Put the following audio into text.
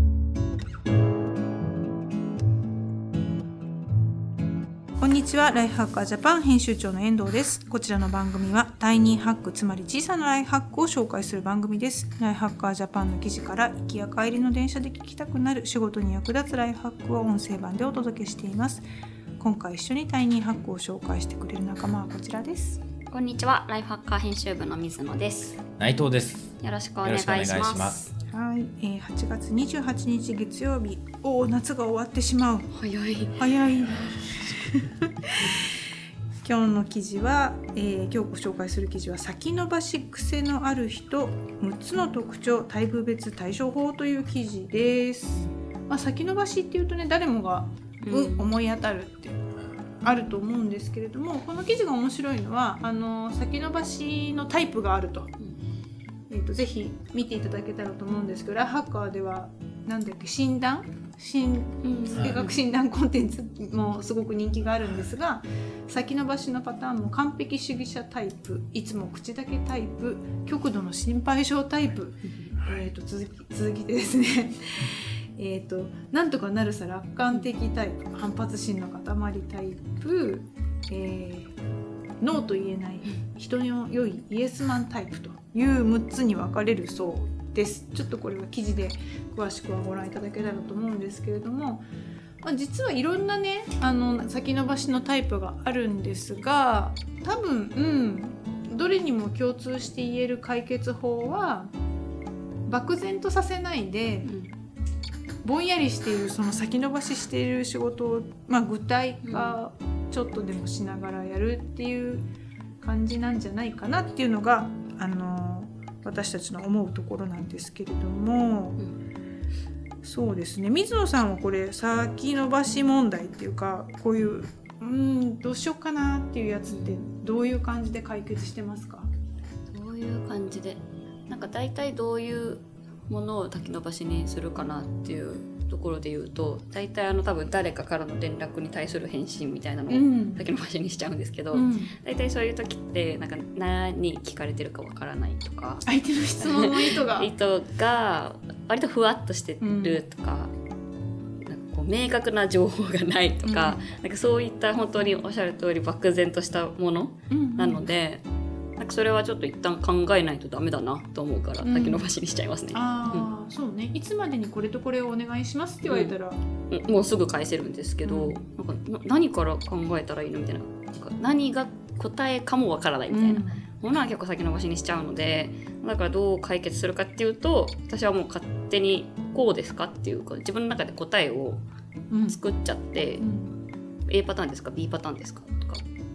こんにちは。ライフハッカージャパン編集長の遠藤です。こちらの番組はタイニーハックつまり小さなライフハックを紹介する番組です。ライフハッカージャパンの記事から行きや帰りの電車で聞きたくなる仕事に役立つライフハックを音声版でお届けしています。今回一緒にタイニーハックを紹介してくれる仲間はこちらです。こんにちは、ライフハッカー編集部の水野です。内藤です。よろしくお願いします。ます。はい、えー、8月28日月曜日。おお夏が終わってしまう。早い。早い。今日の記事は、えー今日ご紹介する記事は先延ばし癖のある人。6つの特徴。タイプ別対処法という記事です、まあ、先延ばしっていうとね誰もが、うんうん。思い当たるってあると思うんですけれどもこの記事が面白いのはあの先延ばしのタイプがあると,、えー、とぜひ見ていただけたらと思うんですけどラハッカーではなんだっけ診断？診うん性格診断コンテンツもすごく人気があるんですが先延ばしのパターンも完璧主義者タイプいつも口だけタイプ極度の心配性タイプ、えー、と続き続きでですねえーとなんとかなるさ楽観的タイプ反発心の塊タイプ、えーノーと言えない人の良いイエスマンタイプという6つに分かれるそうです。ちょっとこれは記事で詳しくはご覧いただけたらと思うんですけれども、まあ、実はいろんなねあの先延ばしのタイプがあるんですが多分うんどれにも共通して言える解決法は漠然とさせないでぼんやりしているその先延ばししている仕事を、まあ、具体化ちょっとでもしながらやるっていう感じなんじゃないかなっていうのがあの私たちの思うところなんですけれども、そうですね。水野さんはこれ先延ばし問題っていうかこういううんどうしようかなっていうやつってどういう感じで解決してますか？どういう感じで、なんか大体どういうものを先延ばしにするかなっていうところで言うと、大体あの多分誰かからの連絡に対する返信みたいなのをん。先延ばしにしちゃうんですけど、うん。大体そういう時ってなんか何聞かれてるかわからないとか。相手の質問の意図が。意図が割とふわっとしてるとか,、なんかこう明確な情報がないとか,、なんかそういった本当におっしゃる通り漠然としたものなので、なんかそれはちょっと一旦考えないとダメだなと思うからうん。先延ばしにしちゃいますね、ああ、そうね。いつまでにこれとこれをお願いしますって言われたら、うん。もうすぐ返せるんですけど、うん。なんかな何から考えたらいいのみたいな。なんか何が答えかもわからないみたいな。ものは結構先延ばしにしちゃうのでだからどう解決するかっていうと私はもう勝手にこうですかっていうか自分の中で答えをうん。作っちゃって、うん。A パターンですか B パターンですかとか